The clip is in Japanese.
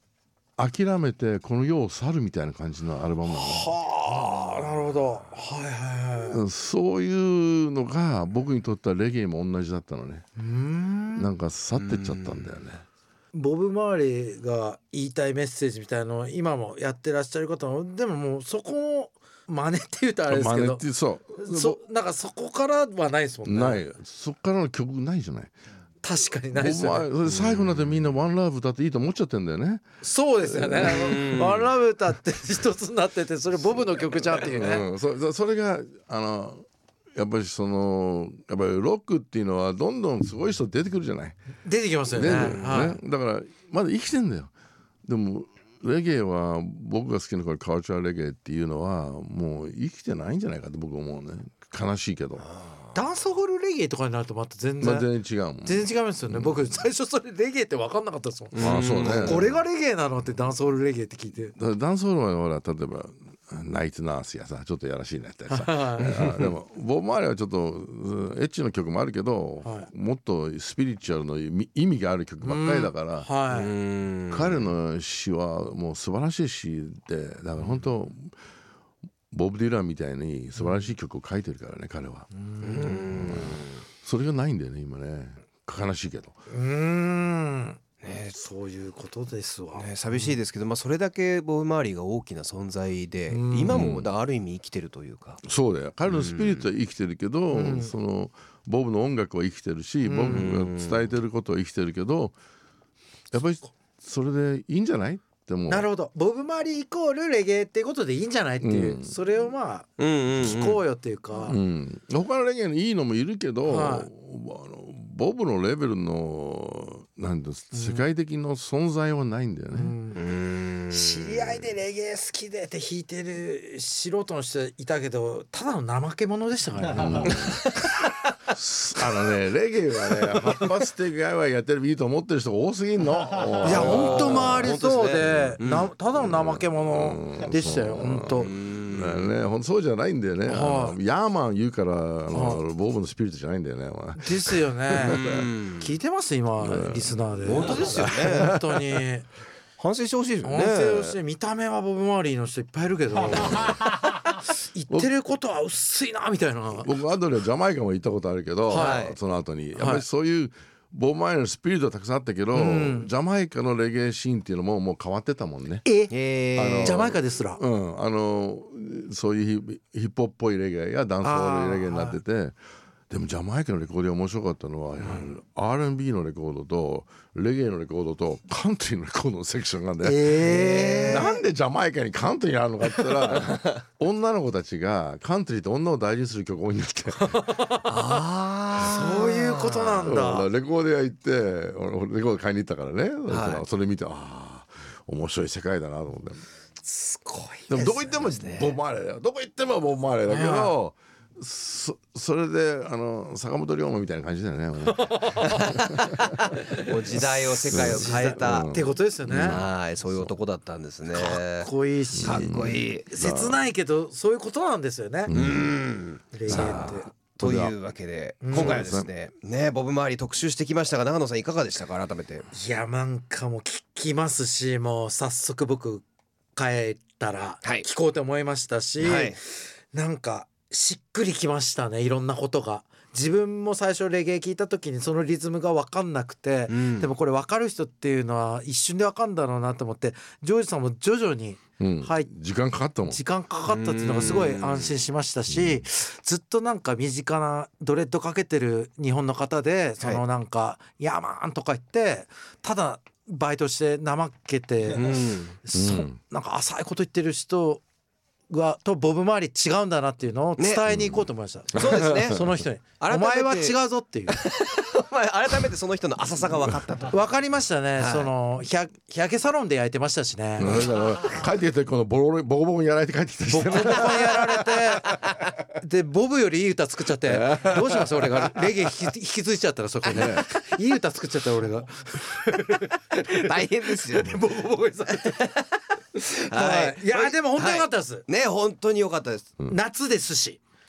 諦めてこの世を去るみたいな感じのアルバムなのねはあなるほどはいはいはいうんそういうのが僕にとってはレゲエも同じだったのねなんか去ってっちゃったんだよねボブ・マーリーが言いたいメッセージみたいのを今もやってらっしゃる方もでももうそこを真似って言うとあれですけ真似どってそうそなんかそこからはないですもんねないそっからの曲ないじゃない確かにおないですよね前それ最後になってみんな「ワンラブだっていいと思っちゃってんだよね。そうですよねうんワンラブ歌って一つになっててそれボブの曲じゃんっていうねうん、そそそれがあのやっぱりそのやっぱりロックっていうのはどんどんすごい人出てくるじゃない。出てきますよね出てくるよねはだからまだ生きてんだよ。でもレゲエは僕が好きなこれカルチャーレゲエっていうのはもう生きてないんじゃないかって僕思うね悲しいけど、いダンスホールレゲエとかになるとまた全まあ、然全然違うもん。全然違いますよね僕最初それレゲエって分かんなかったですもんまあそうね。これがレゲエなのってダンスホールレゲエって聞いてだからダンスホールはほら例えばナイトナースやさちょっとやらしいなって さはいあでもボブ・マーリーはちょっとうんエッチの曲もあるけど、はもっとスピリチュアルの意味意味がある曲ばっかりだから、はい彼の詩はもう素晴らしい詩でだから本当ボブ・ディランみたいに素晴らしい曲を書いてるからね彼はそれがないんだよね今ね悲しいけどうーんねそういうことですわ、ね、寂しいですけど、まあ、それだけボブ・マーリーが大きな存在で、うん今もだある意味生きてるというか、そうだよ彼のスピリットは生きてるけど、んそのボブの音楽は生きてるし、んボブが伝えてることは生きてるけどやっぱりそれでいいんじゃないってもうなるほどボブ・マーリーイコールレゲエっていうことでいいんじゃないっていう、うんそれをまあうんうんうん聞こうよっていうか、うん、他のレゲエのいいのもいるけど、はいあのボブのレベルのなんて世界的な存在はないんだよね。うーん知り合いでレゲエ好きでって弾いてる素人の人いたけどただの怠け者でしたから ね、あのねレゲエはね発発的外はやってるいいと思ってる人が多すぎんの。いやあーほんと周りそう本当でですねうんなただの怠けう者んでしたよ、そう本当ううんんだよね、ほんとそうじゃないんだよね、あのはヤーマン言うからあの、はボブのスピリットじゃないんだよね、お前ですよねうん聞いてます今リスナーで本当ですよね本当に反省してほしいですよ音ね声をして見た目はボブ・マーリーの人いっぱいい るけど言ってることは薄いなみたいな僕アドレジャマイカも行ったことあるけど、はいその後にやっぱりそういう、ボブ・マーリーのスピリットはたくさんあったけど、んジャマイカのレゲエシーンっていうのももう変わってたもんね。ええージャマイカですらうん、あのそういうヒヒップホップっぽいレゲエやダンスホールレゲエになってて、でもジャマイカのレコードが面白かったのは、R&B のレコードとレゲエのレコードとカントリーのレコードのセクションなんで、えなんでジャマイカにカントリーあるのかって言った ら女の子たちがカントリーって女を大事にする曲多いんだってそういうことなんだだからレコード屋行って俺俺レコード買いに行ったからね、それ見てああ面白い世界だなと思って。すごいでもですどこ行ってもボブ・マーレーだよどこ行ってもボブ・マーレーだけどそそれであの坂本龍馬みたいな感じだよね俺 もう時代を世界を変えた、ってことですよねかはいそういう男だったんですねっこいいしかっこいい切ないけどそういうことなんですよねレゲエってというわけで今回はですねねボブ周り特集してきましたが長野さんいかがでしたか改めていやなんかもう聞きますしもう早速僕帰ったらはい聞こうと思いましたし、はいなんかしっくりきましたねいろんなことが自分も最初レゲエ聞いた時にそのリズムが分かんなくて、うんでもこれ分かる人っていうのは一瞬で分かんだろうなと思ってジョージさんも徐々にうんはい時間かかったもん時間かかったっていうのがすごい安心しましたしずっとなんか身近なドレッドかけてる日本の方でそのなんか「ヤーマン!」とか言ってただバイトして怠けてうんそうんなんか浅いこと言ってる人がとボブ周り違うんだなっていうのを伝えに行こうと思いました。そうですね その人に「お改めて前は違うぞ」っていうまあ改めてその人の浅さが分か ったと分かりましたね、はいその日焼日焼けサロンで焼いてましたしね、うんだから 帰ってきてこのボロボロボコボコにやられて帰ってきたりし てねボコボコにやられてでボブよりいい歌作っちゃってどうします俺がレゲエ引き引き継いちゃったらそこでいい歌作っちゃったら俺が大変ですよねボコボコにさ れてはいいやでも本当良かったですはいね本当に良かったです夏ですし